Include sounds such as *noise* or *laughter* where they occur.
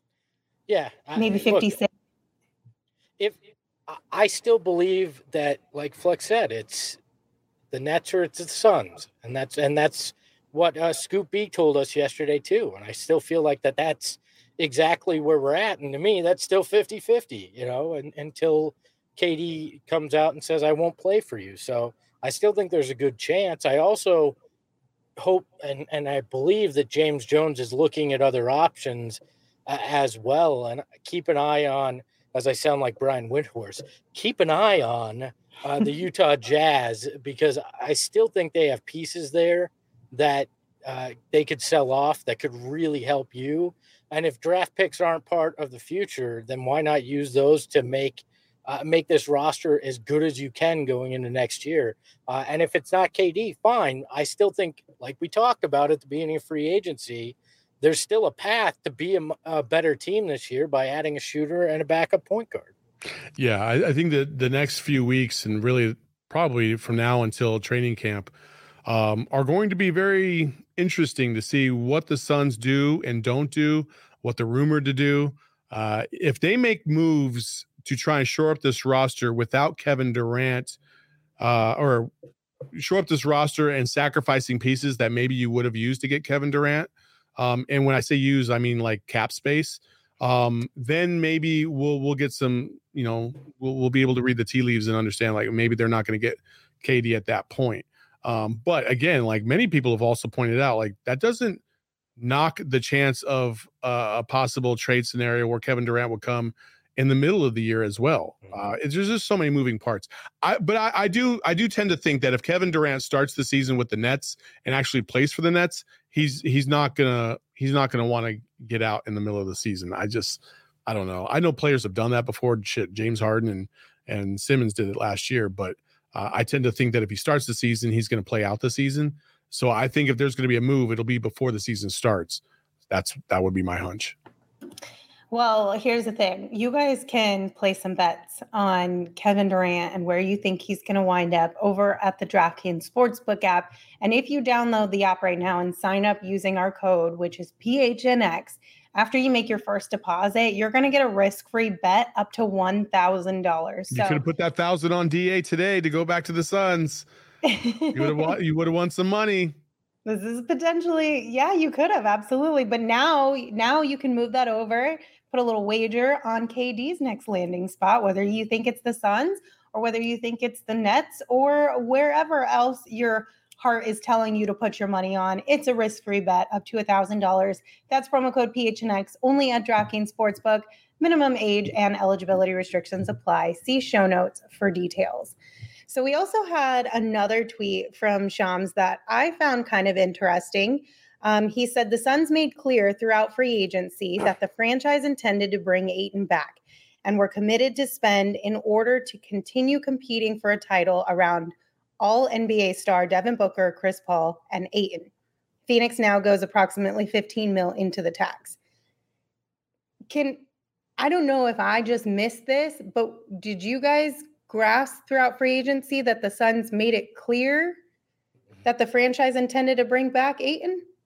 yeah. I- Maybe look, 56. if I- I still believe that, like Flex said, it's the Nets or it's the Suns, and that's and that's what uh, Scoop B told us yesterday too. And I still feel like that that's exactly where we're at. And to me, that's still 50-50, you know, and, until KD comes out and says I won't play for you. So I still think there's a good chance. I also hope and and I believe that James Jones is looking at other options uh, as well, and keep an eye on as I sound like Brian Windhorst, keep an eye on uh, the *laughs* Utah Jazz because I still think they have pieces there that uh, they could sell off that could really help you. And if draft picks aren't part of the future, then why not use those to make uh, make this roster as good as you can going into next year? Uh, and if it's not KD, fine. I still think, like we talked about at the beginning of free agency, there's still a path to be a better team this year by adding a shooter and a backup point guard. Yeah, I, I think that the next few weeks and really probably from now until training camp um, are going to be very interesting to see what the Suns do and don't do, what they're rumored to do. Uh, if they make moves to try and shore up this roster without Kevin Durant, uh, or shore up this roster and sacrificing pieces that maybe you would have used to get Kevin Durant. Um, and when I say use, I mean like cap space um then maybe we'll we'll get some you know we'll, we'll be able to read the tea leaves and understand like maybe they're not going to get KD at that point um but again like many people have also pointed out like that doesn't knock the chance of uh, a possible trade scenario where Kevin Durant will come in the middle of the year as well. Uh, it's, there's just so many moving parts. I, but I, I do I do tend to think that if Kevin Durant starts the season with the Nets and actually plays for the Nets, he's he's not gonna he's not gonna want to get out in the middle of the season. I just I don't know. I know players have done that before. Shit, James Harden and and Simmons did it last year, but uh, I tend to think that if he starts the season, he's going to play out the season. So I think if there's going to be a move, it'll be before the season starts. That's that would be my hunch. Well, here's the thing. You guys can place some bets on Kevin Durant and where you think he's going to wind up over at the DraftKings Sportsbook app. And if you download the app right now and sign up using our code, which is PHNX, after you make your first deposit, you're going to get a risk-free bet up to $1,000. So- you could have put that thousand on Da today to go back to the Suns. You would have won, you would have won some money. This is potentially, yeah, you could have absolutely, but now, now you can move that over, put a little wager on KD's next landing spot, whether you think it's the Suns or whether you think it's the Nets or wherever else you're heart is telling you to put your money on. It's a risk-free bet up to $1,000. That's promo code PHNX only at DraftKings Sportsbook. Minimum age and eligibility restrictions apply. See show notes for details. So we also had another tweet from Shams that I found kind of interesting. Um, he said the Suns made clear throughout free agency that the franchise intended to bring Ayton back and were committed to spend in order to continue competing for a title around all NBA star Devin Booker, Chris Paul, and Ayton. Phoenix now goes approximately 15 mil into the tax. Can I don't know if I just missed this, but did you guys grasp throughout free agency that the Suns made it clear that the franchise intended to bring back Ayton?